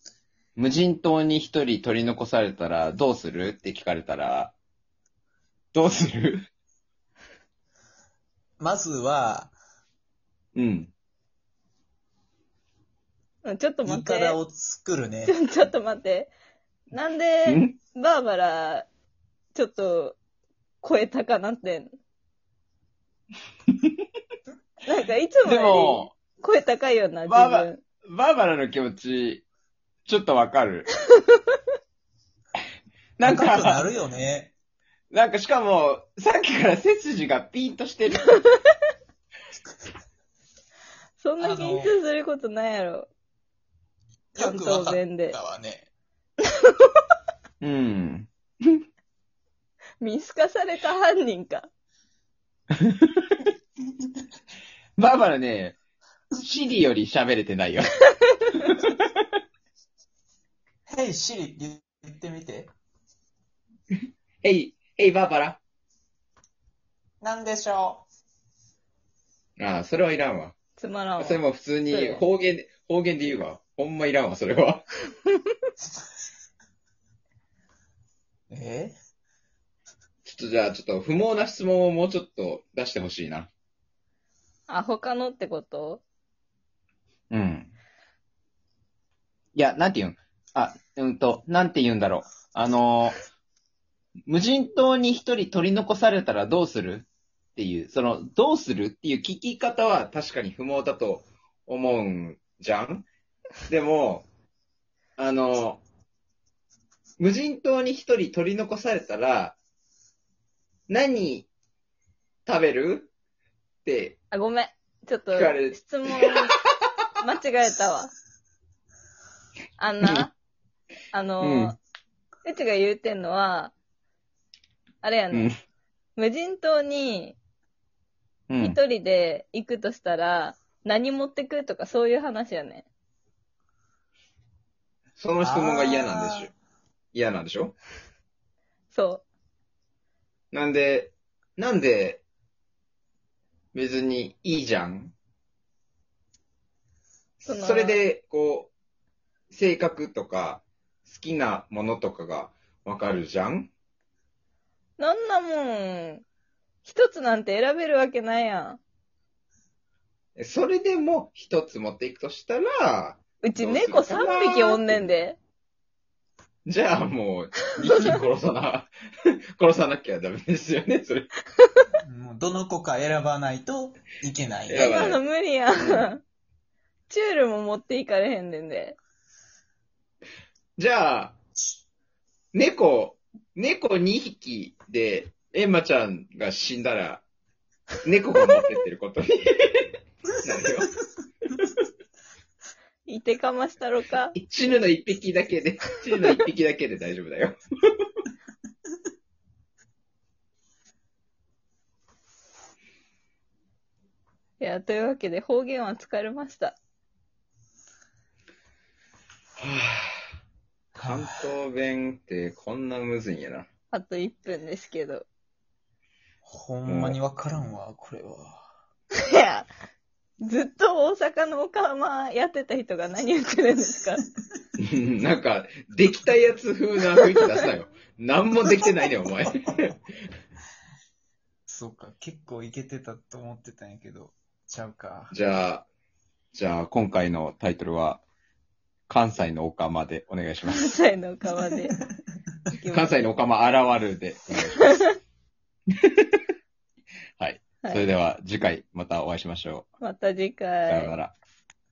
無人島に一人取り残されたらどうするって聞かれたら、どうするまずは、うん。うんちょっと待イってカ。ダを作るねち。ょ ちょっと待って。なんで、んバーバラ、ちょっと、超えたかなっ てん。なんか、いつもでよも、り声高いよな、自バーバ分。バーバラの気持ち、ちょっとわか る。なん高くなか、るよね。なんかしかも、さっきから背筋がピンとしてる。そんな緊張することないやろ。よ関くわ東かっ弁でた。わね。うん。見透かされた犯人か。バーバラね、シリより喋れてない よ。ヘイ、シリ、言ってみて。えい、えい、バーバラ。なんでしょああ、それはいらんわ。つまらんわそ。れも普通に方言で、方言で言うわ。ほんまいらんわ、それは。うえちょっとじゃあ、ちょっと不毛な質問をもうちょっと出してほしいな。あ、他のってことうん。いや、なんて言うんあ、うんと、なんて言うんだろう。あのー無人島に一人取り残されたらどうするっていう、その、どうするっていう聞き方は確かに不毛だと思うんじゃんでも、あのー無人島に一人取り残されたら、何食べるってあ、ごめん。ちょっと聞かれ、る質問、間違えたわ。あんな、あの、うちが言うてんのは、あれやね、無人島にうん。うん一人で行くとしたら、何持ってくとかそういう話やね。その質問が嫌なんでしょあー。嫌なんでしょそなんで、なんで、別にいいじゃんそのそれで、こう、性格とか、好きなものとかがわかるじゃんう。なんなもん、一つなんて選べるわけないやん。それでも一つ持っていくとしたら、うち猫どうするかなーっ3て匹おんねんで。じゃあもう、一匹殺さな、殺さなきゃダメですよね、それ。もうどの子か選ばないといけない。選ばない今の無理や。うんチュールも持っていかれへんねんで。じゃあ、猫、猫2匹で、エンマちゃんが死んだら、猫が持ってってることになるよ。いてかましたろか。チヌの1匹だけで、チヌの1匹だけで大丈夫だよ。いや、というわけで方言は疲れました。関東弁ってこんなむずいんやな。あと1分ですけど。ほんまにわからんわ、これは。いや、ずっと大阪のオカマやってた人が何言ってるんで すかなんか、できたやつ風な雰囲気出すなよ。なんもできてないね、お前。そうか、結構いけてたと思ってたんやけど、ちゃうか。じゃあ、じゃあ今回のタイトルは、関西のオカマでお願いしま関す。西のオカマで。関西のオカマ現るでお願いします。はい。はそいれでは次回またお会いしましょまた次う。回。さようなら。